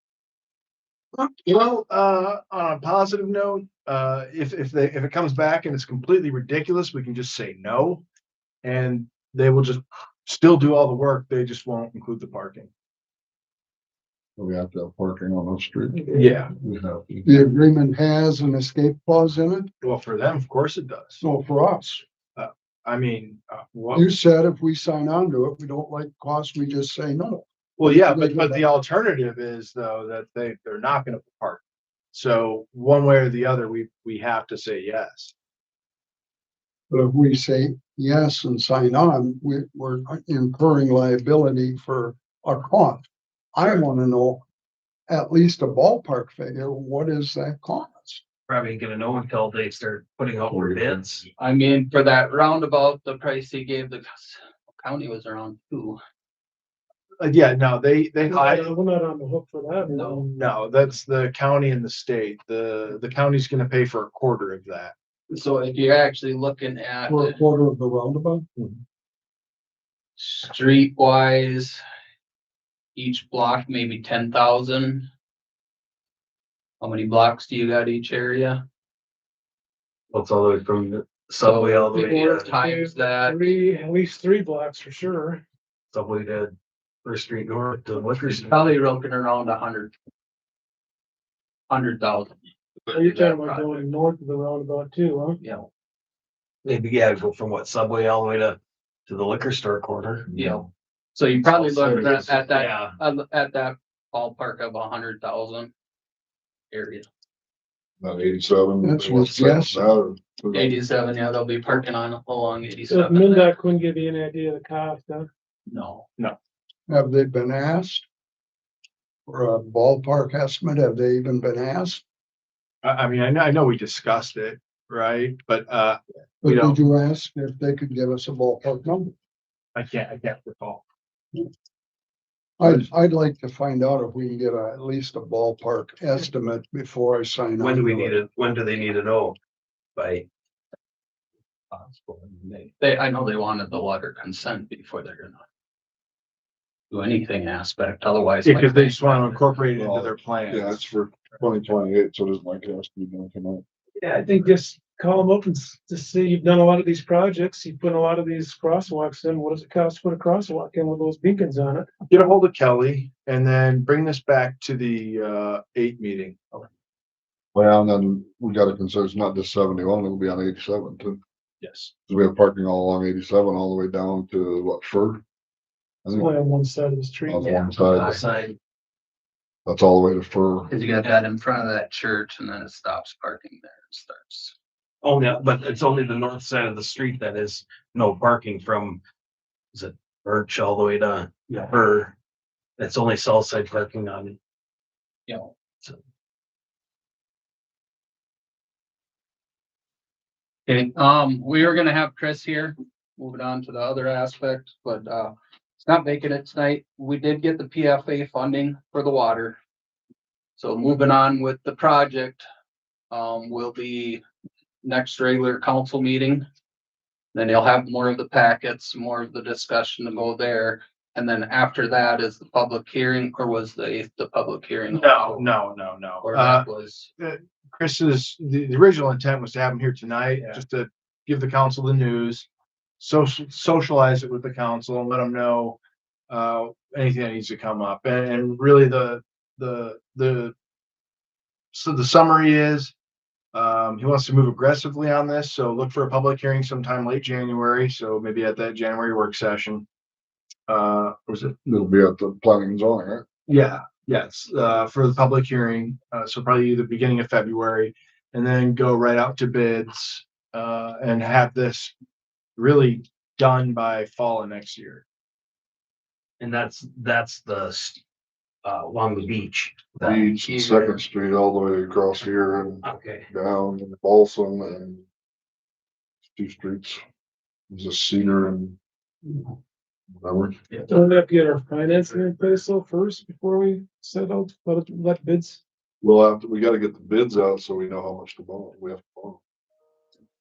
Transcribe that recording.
You know, uh, on a positive note, uh, if, if they, if it comes back and it's completely ridiculous, we can just say no. And they will just still do all the work. They just won't include the parking. We have to have parking on the street. Yeah. We have to. The agreement has an escape clause in it, Well, for them, of course it does. so for us, I mean, uh, what, you said if we sign on to it, we don't like costs, we just say no. well, yeah, you but, do but that. the alternative is though, that they, they're not gonna park. So one way or the other, we, we have to say yes. But if we say yes and sign on, we, we're incurring liability for a cost. I wanna know at least a ballpark figure, what is that cost? probably gonna know until they start putting out their bids. I mean, for that roundabout, the price he gave the county was around two. Uh, yeah, no, they, they We're hide, not on the hook for that. No. no, that's the county and the state. The, the county's gonna pay for a quarter of that. So if you're actually looking at For a the quarter of the roundabout? streetwise, each block maybe ten thousand. How many blocks do you got each area? That's all the way from the subway all the way people to are- Times that, Three, at least three blocks for sure. subway to First Street North to Woodford. there's Street. probably looking around a hundred. Hundred thousand. Are you talking about going north of the roundabout too, huh? Yeah, Maybe, yeah, go from what subway all the way to, to the liquor store corner. yeah. So you probably So look it's- at, at that Yeah, at, at that ballpark of a hundred thousand area. About eighty-seven. That's they want what's to send yes. us out. Eighty-seven, yeah, they'll be parking on along So if eighty-seven. MinDOT couldn't give you any idea of the cost, huh? No, Have they been asked? For a ballpark estimate, have they even been asked? I, I mean, I know, I know we discussed it, right? But, uh, We But don't. did you ask if they could give us a ballpark number? I can't, I can't recall. I'd, I'd like to find out if we can get a- at least a ballpark estimate before I sign on. when do we to need it. it? When do they need to know? By? Possible, May. they, I know they wanted the water consent before they're gonna. Do anything aspect, otherwise. Yeah, cause they just wanna incorporate it into their Yeah, plans. it's for twenty twenty-eight, so does my cost be gonna come out? Yeah, I think just call them up and s- to see, you've done a lot of these projects, you've put a lot of these crosswalks in, what does it cost to put a crosswalk in with those beacons on it? Get a hold of Kelly and then bring this back to the, uh, eight meeting. Well, and then we gotta consider it's not just seventy-one, it'll be on eighty-seven too. Yes. 'Cause we have parking all along eighty-seven, all the way down to what, Fur? I It's think only on one side of the street. On the Yeah. one side, Outside, that's all the way to Fur. Cause you got that in front of that church and then it stops parking there and starts. oh, no, but it's only the north side of the street that is no parking from. Is it Birch all the way to, yeah, her? That's only south side parking on You know, so. Okay, um, we are gonna have Chris here, moving on to the other aspect, but, uh, it's not making it tonight. We did get the PFA funding for the water. So moving on with the project, um, will be next regular council meeting. Then you'll have more of the packets, more of the discussion to go there. And then after that is the public hearing, or was the, the public hearing? No, no, no, no. Or Uh, that was. Chris's, the, the original intent was to have him here tonight, Yeah. just to give the council the news. Social, socialize it with the council and let them know, uh, anything that needs to come up. And, and really the, the, the. So the summary is, um, he wants to move aggressively on this, so look for a public hearing sometime late January, so maybe at that January work session. Uh, was it It'll be at the planning and zoning, right? yeah, yes, uh, for the public hearing, uh, so probably the beginning of February, and then go right out to bids, uh, and have this really done by fall of next year. And that's, that's the, s- uh, along the beach. Beach, and either. Second Street, all the way across here and Okay, down and Balsam and two streets. There's a Cedar and whatever. Don't we have to get our financing in place though first before we settle, let, it- let bids? We'll have, to- we gotta get the bids out so we know how much to borrow, we have to borrow.